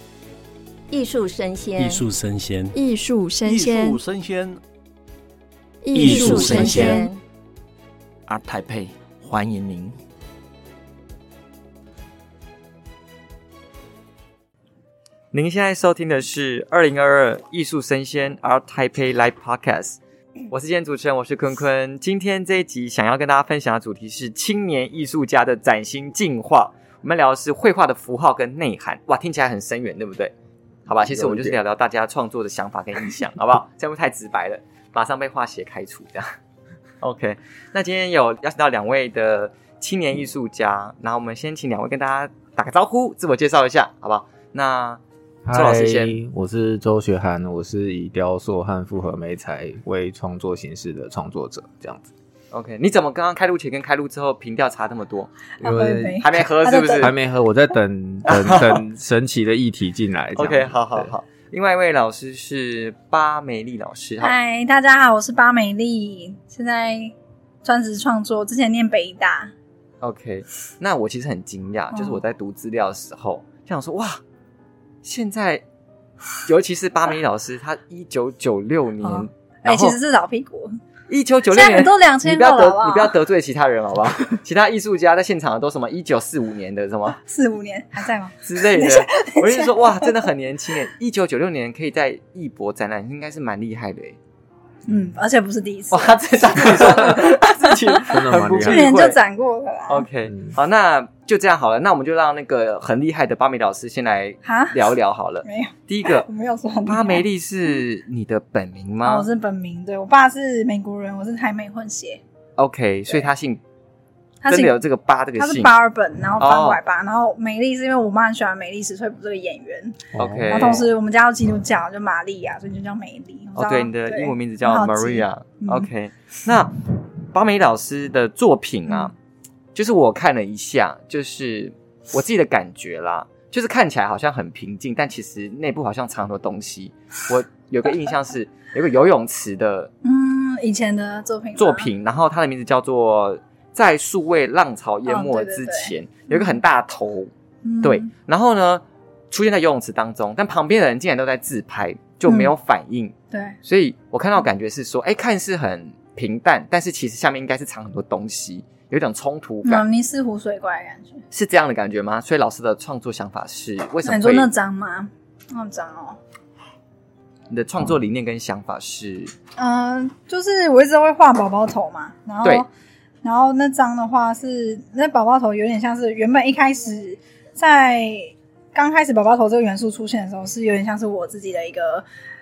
艺术生鲜艺，术生鲜，艺术生鲜，生鲜艺术生鲜生鲜。啊，台配欢迎您。您现在收听的是二零二二艺术生鲜 Art Taipei Live Podcast，我是今天主持人，我是坤坤。今天这一集想要跟大家分享的主题是青年艺术家的崭新进化。我们聊的是绘画的符号跟内涵，哇，听起来很深远，对不对？好吧，其实我们就是聊聊大家创作的想法跟意向，好不好？这样会不会太直白了，马上被画协开除这样。OK，那今天有邀请到两位的青年艺术家，然后我们先请两位跟大家打个招呼，自我介绍一下，好不好？那周老师先，嗨，我是周学涵，我是以雕塑和复合媒材为创作形式的创作者，这样子。 OK，你怎么刚刚开录前跟开录之后频调差那么多？因为还没喝是不是？还没喝，我 在等等等神奇的议题进来。这样 OK，子好好对好。另外一位老师是巴美丽老师，好，嗨，大家好，我是巴美丽，现在专职创作，之前念北大， OK，那我其实很惊嗯讶，就是我在读资料的时候，就想说哇，现在尤其是巴美老师，他一九九六年哦，哎、然其后实是老屁股，一九九现六在年很多两千你后不要了，好得你不要得罪其他人好不好？ 其他艺术家在现场的都什么一九四五年的什么 四 五年还在吗？之类的等一下，我就说哇，真的很年轻诶，一九九六年可以在艺博展览，应该是蛮厉害的诶。嗯，而且不是第一次哇，，他自己他自己说他自己真的蛮厉害的很去不避年就讳展过了啦。 OK，、嗯好，那就这样好了。那我们就让那个很厉害的巴美老师先来哈聊聊好 了。没有，第一个啊我，没有说很厉害巴梅丽是你的本名吗？哦我是本名，对我爸是美国人，我是台美混血， OK，所以他姓他真是的有这个巴这个他是姓。巴尔本，然后翻过来哦吧，然后美丽是因为我妈很喜欢美丽史翠普这个演员，哦 OK，然后同时我们家有基督教，就玛利亚，所以就叫美丽。我哦，知道对，你的英文名字叫很好记 Maria 嗯。 OK，那巴美老师的作品啊，嗯就是我看了一下，就是我自己的感觉啦，就是看起来好像很平静，但其实内部好像藏很多东西。我有个印象是有个游泳池的嗯，以前的作品吗作品，然后它的名字叫做。在数位浪潮淹哦没对对之对前，有一个很大的头，嗯对，然后呢，出现在游泳池当中，但旁边的人竟然都在自拍，就没有反应，对，所以我看到感觉是说，哎，看似很平淡，但是其实下面应该是藏很多东西，有一种冲突马感，尼斯湖水怪的感觉。是这样的感觉吗？所以老师的创作想法是为什那么你说会？那张吗？那张哦，你的创作理念跟想法是嗯、就是我一直都会画宝宝头嘛，然后对然后那张的话是那宝宝头有点像是原本一开始在刚开始宝宝头这个元素出现的时候，是有点像是我自己的一个